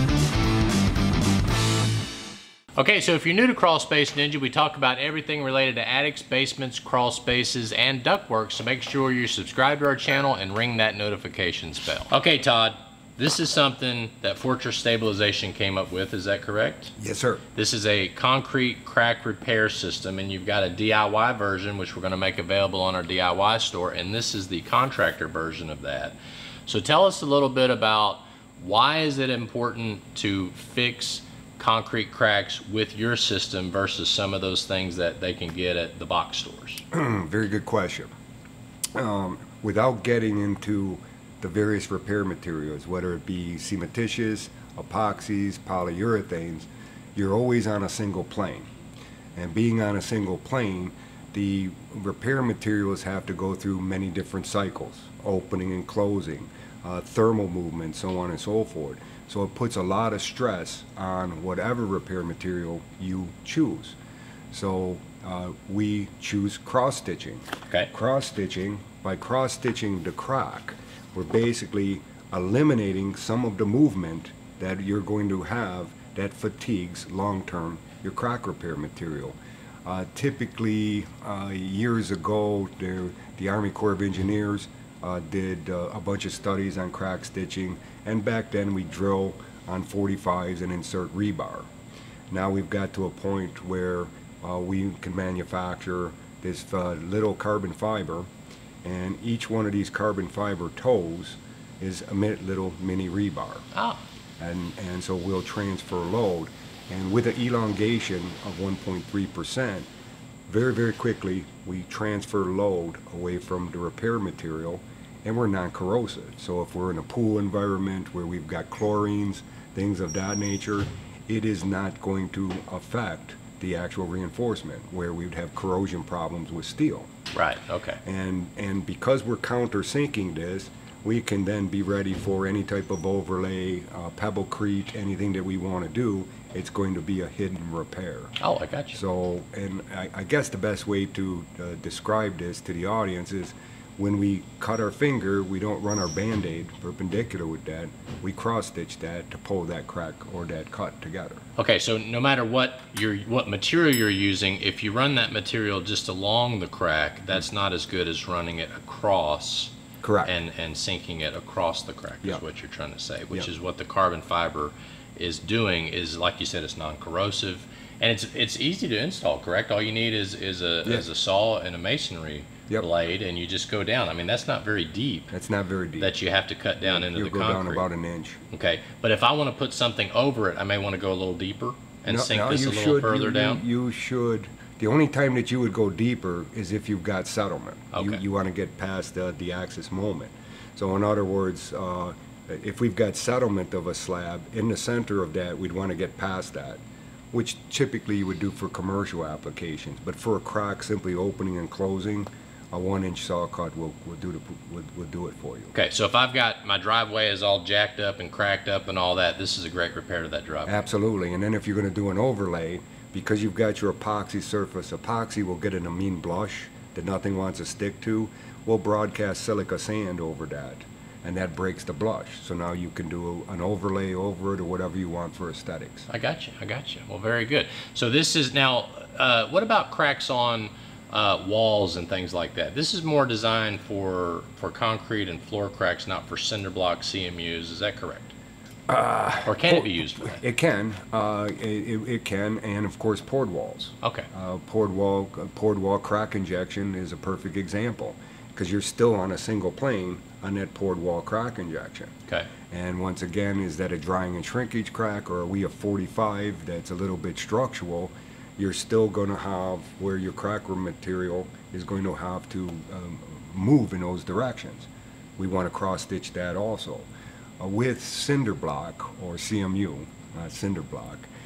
Okay, so if you're new to Crawl Space Ninja, we talk about everything related to attics, basements, crawl spaces, and ductwork, so make sure you're subscribed to our channel and ring that notifications bell. Okay, Todd, this is something that Fortress Stabilization came up with, is that correct? Yes, sir. This is a concrete crack repair system, and you've got a DIY version, which we're gonna make available on our DIY store, and this is the contractor version of that. So tell us a little bit about why is it important to fix concrete cracks with your system versus some of those things that they can get at the box stores? Very good question. Um, without getting into the various repair materials, whether it be cementitious, epoxies, polyurethanes, you're always on a single plane. And being on a single plane, the repair materials have to go through many different cycles, opening and closing, uh, thermal movement, so on and so forth. So it puts a lot of stress on whatever repair material you choose. So uh, we choose cross stitching. Okay. Cross stitching, by cross stitching the crack, we're basically eliminating some of the movement that you're going to have that fatigues long term your crack repair material. Uh, typically, uh, years ago, the, the Army Corps of Engineers uh, did uh, a bunch of studies on crack stitching, and back then we drill on 45s and insert rebar. Now we've got to a point where uh, we can manufacture this uh, little carbon fiber, and each one of these carbon fiber tows is a little mini rebar. Oh. And, and so we'll transfer load. And with an elongation of 1.3%, very, very quickly we transfer load away from the repair material and we're non-corrosive. So if we're in a pool environment where we've got chlorines, things of that nature, it is not going to affect the actual reinforcement where we'd have corrosion problems with steel. Right, okay. And, and because we're countersinking this, we can then be ready for any type of overlay, uh, pebblecrete, anything that we want to do. It's going to be a hidden repair. Oh, I got you. So, and I, I guess the best way to uh, describe this to the audience is when we cut our finger, we don't run our band-aid perpendicular with that. We cross-stitch that to pull that crack or that cut together. Okay, so no matter what you're, what material you're using, if you run that material just along the crack, that's not as good as running it across Correct. and, and sinking it across the crack is Yep. what you're trying to say, which Yep. is what the carbon fiber is doing is, like you said, it's non-corrosive. And it's, it's easy to install, correct? All you need is, is a, Yeah. is a saw and a masonry Yep. blade and you just go down. I mean, that's not very deep That's not very deep. that you have to cut down into You'll the go down about an inch. Okay, but if I want to put something over it, I may want to go a little deeper and No- sink no, this a little should- further you- down. You, you should. The only time that you would go deeper is if you've got settlement. You, Okay. you want to get past the, the axis moment. So in other words, uh, if we've got settlement of a slab in the center of that, we'd want to get past that, which typically you would do for commercial applications. But for a crack, simply opening and closing, a one-inch saw cut will, will do the, will, will do it for you. Okay, so if I've got my driveway is all jacked up and cracked up and all that, this is a great repair to that driveway. Absolutely, and then if you're gonna do an overlay, because you've got your epoxy surface, epoxy will get an amine blush that nothing wants to stick to. We'll broadcast silica sand over that, and that breaks the blush. So now you can do an overlay over it or whatever you want for aesthetics. I got you. I got you. Well, very good. So this is now. Uh, what about cracks on uh, walls and things like that? This is more designed for for concrete and floor cracks, not for cinder block CMUs. Is that correct? Uh, or can it be used for that? It can, uh, it, it- it can, and of course poured walls. Okay. Uh, poured wall, poured wall crack injection is a perfect example, because you're still on a single plane on that poured wall crack injection. Okay. And once again, is that a drying and shrinkage crack, or are we a 45 that's a little bit structural? You're still going to have where your cracker material is going to have to um, move in those directions. We want to cross stitch that also. uh, with cinder block or CMU, uh, cinder block,